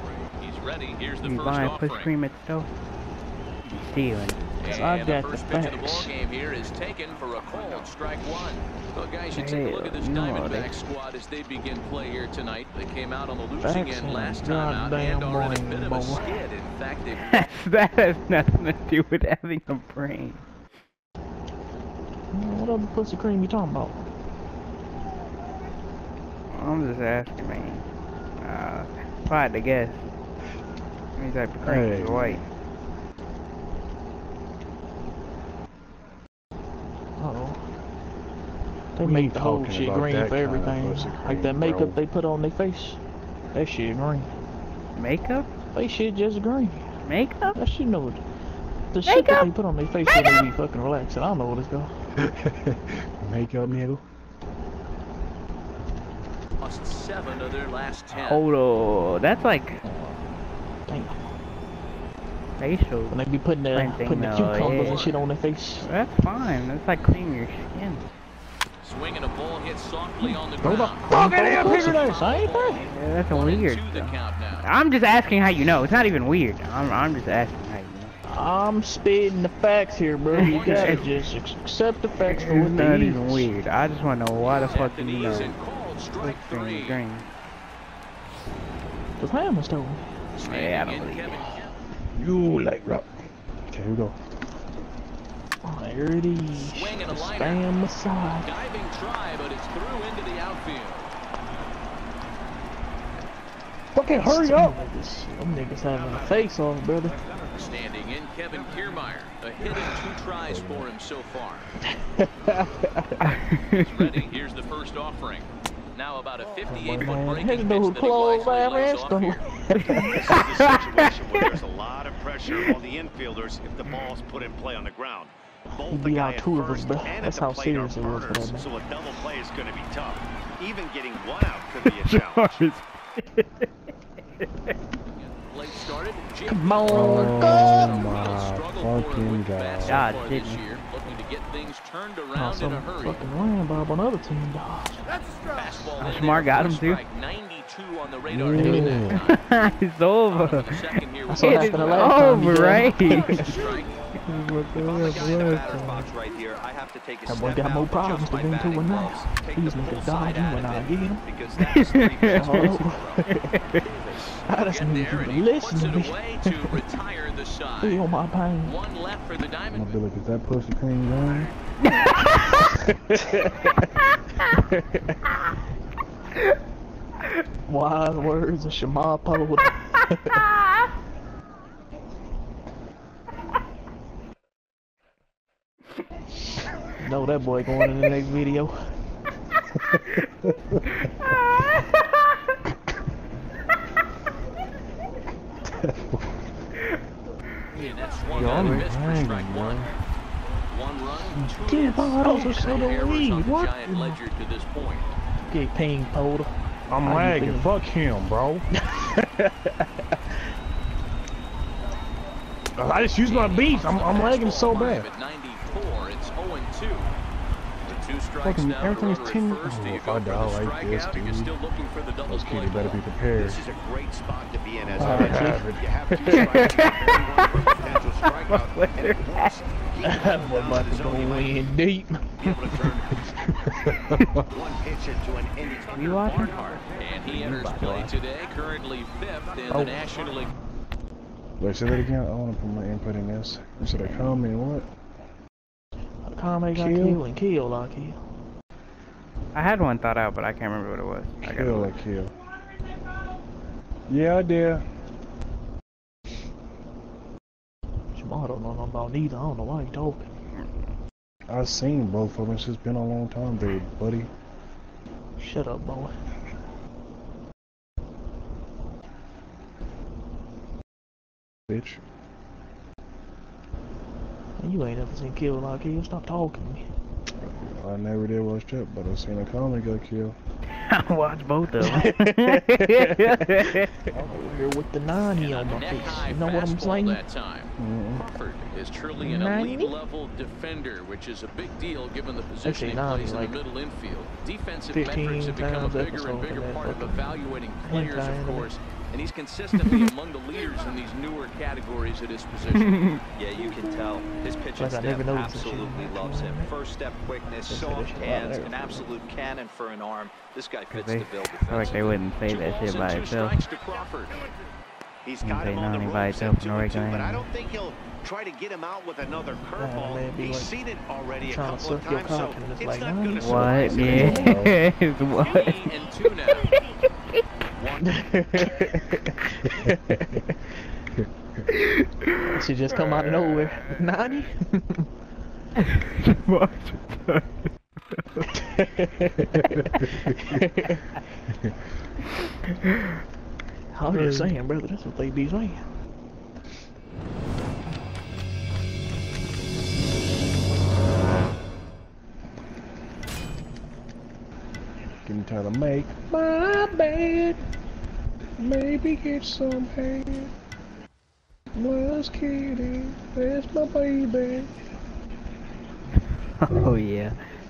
He's ready. Here's the You first buying offering. push cream at the store? You stealing. And I the got the first pitch of the ball facts. game here is taken for a cold strike one. Well, guys, you take a look at this Hell no, Diamondback squad as they begin play here tonight. They came out on the losing Facts end last time out and goddamn are in a brain, bit of a skid. In fact, they've that has nothing to do with having a brain. What other pussy cream you talking about? I'm just asking, man. Uh, if I had to guess, any type of cream Hey. is white. Uh oh. They We make the whole shit green for everything. pussy like that makeup bro. they put on their face. That shit green. Makeup? They shit just green. Makeup? That shit know it. The shit that Makeup? they put on their face when they be fucking relaxing. I don't know what it's called. Makeup, nigga. lost seven of their last ten. Hold on. That's like Damn. facial. When they be putting the putting the cucumbers yeah. and shit on their face. That's fine. That's like cleaning your skin. Swinging a ball hit softly on the ground. fuck out of here, Pussy Peter face, I ain't there. Yeah, that's One and weird. two the though. count now. I'm just asking how you know. It's not even weird. I'm, I'm just asking how you know. I'm spitting the facts here, bro. You gotta just accept the facts for It's what they not even weird. I just want to know why the fuck do you know. Anthony's in called strike Push three. is green. The hammer's told. Yeah, I don't Standing believe Kevin it. Kemp. You like rock. Okay, here we go. There it is. Swing and a The liner. Spam Messiah. Diving try, but it's through into the outfield. Fucking hurry up! Them niggas, them niggas having a face off, brother. Standing in Kevin Kiermaier. A hit and two tries for him so far. He's ready. Here's the first offering. Now about a 58 foot Man, breaking here's pitch no that he clothes, wisely man. lays Let's off go. here. This is a situation where there's a lot of pressure on the infielders if the ball's put in play on the ground. Both He the beat guy out two of us, first bro. That's how serious it was for that man. so a double play is going to be tough. Even getting one out could be a challenge. Late started. Come on, Oh go! My struggle fucking god. God, far didn't this year, looking to get things turned Oh, around in some a hurry. fucking ram bob on other team dogs. Fastball in Smart there got for him, too. 92 on the radar Yeah. taking that time. it's over. Bottom of the second here That's with what It is happened the last time you over, right? It. strike. I'm the guy in the batter's box right here, I have to take That boy got more problems adjust my to do batting to him now. gloves, take These the niggas side when I get him. because that's three fastballs in a row. I just need you to listen to me. away to retire. Feel my pain. One left for the I'm gonna Diamond. be like, is that pussy clean gun? Wise words of Shema Poda. know that boy going in the next video. And that's one Y'all and a are miss for hanging, strike one. man. One run, two Get hits, bottles of no soda errors weed. What? Giant ledger to this point. Get ping Poda. I'm How you lagging. Fuck him, bro. I just used my beats. I'm, I'm lagging so bad. At 94, it's 0 and 2. With two strikes Fucking down, everything's 10 first. Oh, if I die like this, or you're still looking for the double Those kids better be prepared. This is a great spot to be in as I a pitcher. You have two strikes, potential strikeout, and at he That boy about to go in deep. be able to turn one pitch into an inning. You watching? Barnhart, and he enters play today, currently fifth in Oh. the National League. Wait, say that again. I want to put my input in this. Should I come in what? Kame got Kill. killed and killed like he. I had one thought out, but I can't remember what it was. I gotta Kill look. or kill? Yeah, I did. Shema don't know nothing about neither. I don't know why he talking. I've seen both of them. It's just been a long time, there, buddy. Shut up, boy. Bitch. You ain't ever seen kill like he. Stop talking to me. I never did watch that, but I seen a comic got killed. I watched both of them. Over here with the 90 on my Neck face. high You know what I'm saying? that time. Mm-hmm. Crawford is truly an 90? elite level defender, which is a big deal given the position he 90, plays in like the middle infield. Defensive metrics have become a bigger and bigger part of evaluating players, of hentai course, and he's consistently among the leaders in these newer categories at his position. Yeah, you can tell. His pitching Like I staff never noticed that absolutely loves him. First step quickness, soft hands, an absolute cannon for an arm. This guy fits they the bill feel like they wouldn't say that shit by and itself. strikes to Crawford. He's got him on the 90 by ropes at two and two, but I don't think he'll try to get him out with another curveball. be He's like seen it already a couple of times, so it's like, not going to What? surprise him. Yes. What? Three and two now. She just come out of nowhere. 90? I'm just saying, brother, that's what they be saying. Getting time to make my bed. Maybe get some head. Just kidding. That's my baby. Oh yeah,